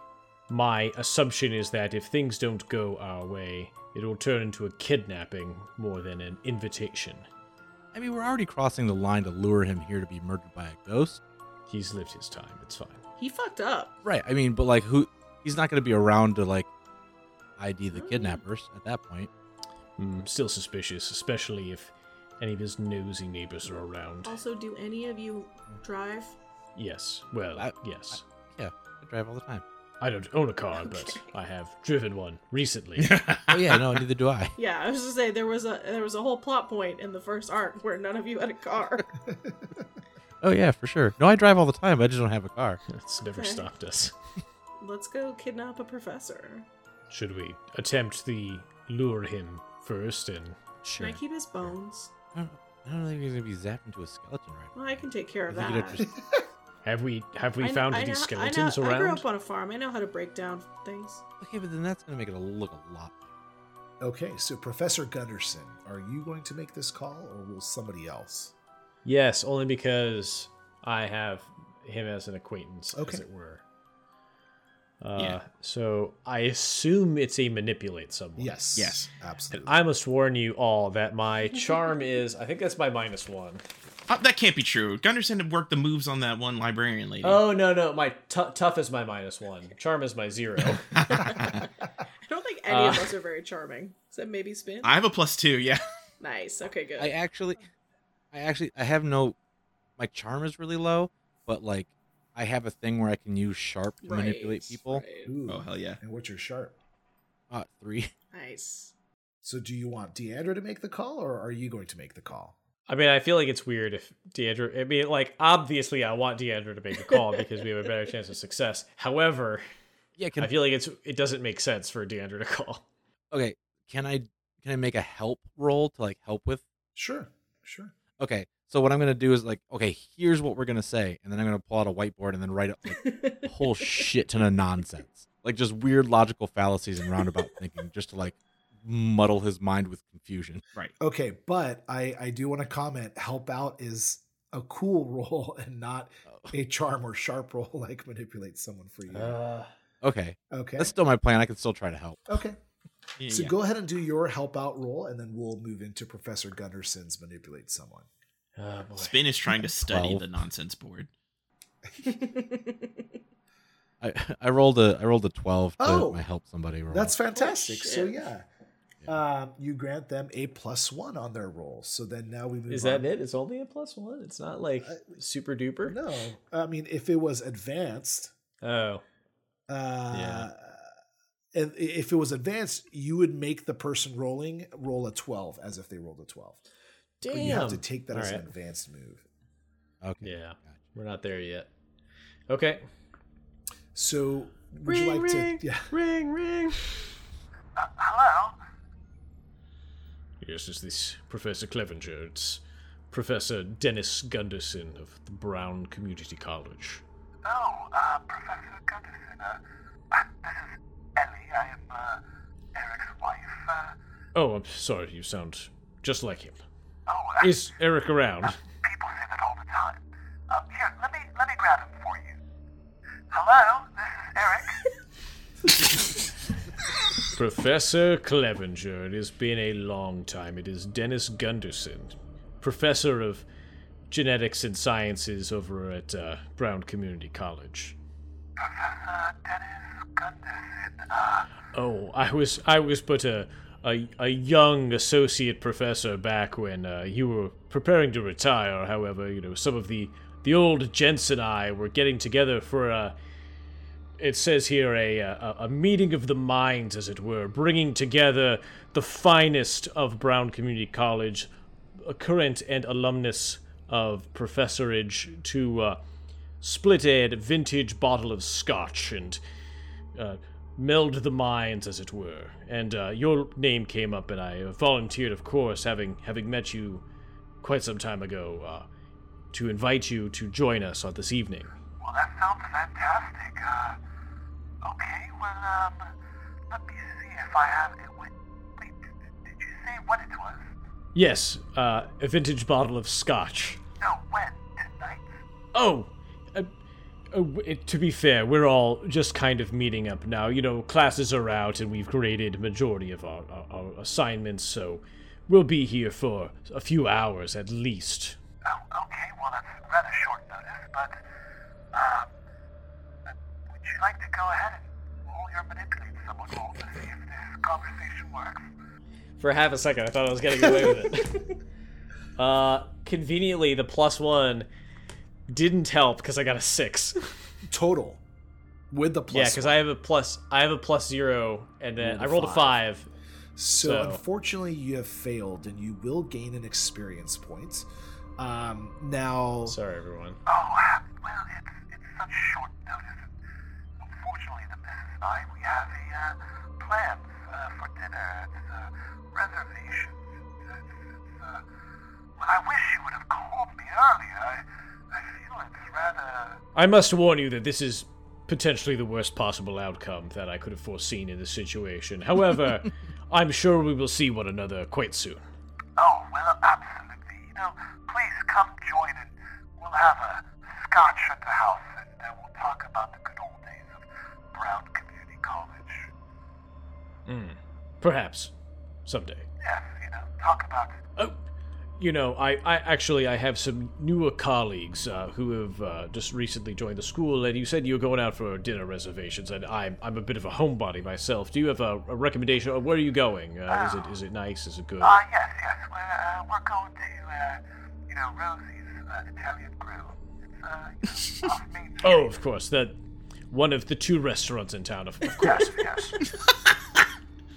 my assumption is that if things don't go our way, it will turn into a kidnapping more than an invitation. I mean, we're already crossing the line to lure him here to be murdered by a ghost, He's lived his time. It's fine. He fucked up. right? I mean, but like, who? He's not going to be around to like ID the kidnappers at that point. Mm, still suspicious, especially if any of his nosy neighbors are around. Also, do any of you drive? Yes. Well, I- yes. Yeah, I drive all the time. I don't own a car, but I have driven one recently. Oh yeah, no, neither do I. Yeah, I was just say there was a there was a whole plot point in the first arc where none of you had a car. Oh yeah, for sure. No, I drive all the time. I just don't have a car. it's never Okay. stopped us. Let's go kidnap a professor. Should we attempt the lure him first and Sure. Can I keep his bones? I don't, I don't think he's gonna be zapped into a skeleton right Well, I can take care of I that. think you'd have have we have we I kn- found I any know- skeletons I know, I grew around? up on a farm. I know how to break down things. Okay, but then that's gonna make it look a lot. Okay, so Professor Gunderson, are you going to make this call or will somebody else? Yes, only because I have him as an acquaintance, Okay. as it were. Uh, Yeah. So I assume it's a manipulate someone. Yes. Yes. Absolutely. I must warn you all that my charm is. I think that's my minus one. Uh, that can't be true. Gunderson had worked the moves on that one librarian lady. Oh no no, my t- tough is my minus one. Charm is my zero. I don't think any of Uh, us are very charming. Is that maybe spin? I have a plus two. Yeah. nice. Okay, good. I actually, I actually, I have no. My charm is really low, but like, I have a thing where I can use sharp to Right, manipulate people. right. Ooh. Oh hell yeah. And what's your sharp? Uh, three. Nice. So do you want Deandra to make the call or are you going to make the call? I mean, I feel like it's weird if Deandra. I mean, like obviously, I want Deandra to make the call because we have a better chance of success. However, Yeah. Can I feel like it's it doesn't make sense for Deandra to call. okay. Can I can I make a help roll to like help with? Sure. Sure. Okay. So what I'm gonna do is like, okay, here's what we're gonna say, and then I'm gonna pull out a whiteboard and then write up like a whole shit ton of nonsense, like just weird logical fallacies and roundabout thinking, just to like muddle his mind with confusion. Right. Okay, but I I do want to comment. Help out is a cool roll and not a charm or sharp roll like manipulate someone for you. Uh, Okay, okay. that's still my plan. I can still try to help. Okay. Yeah, So yeah. go ahead and do your help out roll, and then we'll move into Professor Gunderson's manipulate someone. Oh, boy. Spin is trying to study Twelve. the nonsense board. I I rolled a I rolled a twelve to Oh. help somebody roll. That's fantastic. So shit. yeah, um, you grant them a plus one on their roll. So then now we move. Is that it? It's only a plus one. It's not like Uh, super duper. No, I mean if it was advanced, Oh, uh, Yeah. and if it was advanced, you would make the person rolling roll a twelve as if they rolled a twelve. Damn! But you have to take that as an advanced move. okay. Yeah, we're not there yet. Okay. So would you like to? Yeah. ring, ring. Hello? Yes, is this Professor Clevenger? It's Professor Dennis Gunderson of the Brown Community College. Oh, uh, Professor Gunderson. Uh, uh, this is Ellie. I am, uh, Eric's wife. Uh, Oh, I'm sorry. You sound just like him. Oh, uh, Is Eric around? people say that all the time. Um, here, let me, let me grab him for you. Hello? This is Eric. Professor Clevenger, it has been a long time. It is Dennis Gunderson, professor of genetics and sciences over at uh, Brown Community College. Professor Dennis Gunderson. Uh, Oh, I was I was but a a, a young associate professor back when uh, you were preparing to retire. However, you know some of the the old gents and I were getting together for a. It says here a, a a meeting of the minds, as it were, bringing together the finest of Brown Community College, current and alumnus of professorage, to uh, split a vintage bottle of scotch and uh, meld the minds, as it were. And uh, your name came up, and I volunteered, of course, having having met you quite some time ago, uh, to invite you to join us on this evening. well, that sounds fantastic. Uh, okay, well, um, let me see if I have it. Wait, wait, did you say what it was? Yes, uh, a vintage bottle of scotch. No, when? Tonight? Oh, uh, to be fair, we're all just kind of meeting up now. You know, classes are out, and we've graded majority of our, our, our assignments, so we'll be here for a few hours at least. Oh, okay, well, that's rather short notice, but, um, uh, would you like to go ahead and roll your manipulate someone roll to see if this conversation works? For half a second, I thought I was getting away with it. uh, conveniently, the plus one didn't help because I got a six. Total with the plus. yeah, because I have a plus. I have a plus zero, and then Rolled I a rolled a five. five. So, So- unfortunately, you have failed, and you will gain an experience point. Um, now, Sorry, everyone. Oh, well, it's, it's such short notice. Unfortunately, the missus and I, we have a, uh, plans, uh, for dinner. It's, uh, reservations. It's, it's, uh, well, I wish you would have called me earlier. I, I feel it's rather... I must warn you that this is potentially the worst possible outcome that I could have foreseen in this situation. However, I'm sure we will see one another quite soon. Oh, well, absolutely. You know, please come join and we'll have a scotch at the house and uh, we'll talk about the good old days of Brown Community College. Hmm. Perhaps. Someday. Yes, you know, talk about Oh, you know, I, I actually I have some newer colleagues uh, who have uh, just recently joined the school, and you said you were going out for dinner reservations, and I'm I'm a bit of a homebody myself. Do you have a, a recommendation? Or where are you going? Uh, is it is it nice? Is it good? Uh, yes, yes. We're, uh, we're going to, uh, you know, Rosie's uh, Italian Grill. It's, uh, you know, off Main Street. oh, of course, that one of the two restaurants in town. Of, of course. Yes, yes.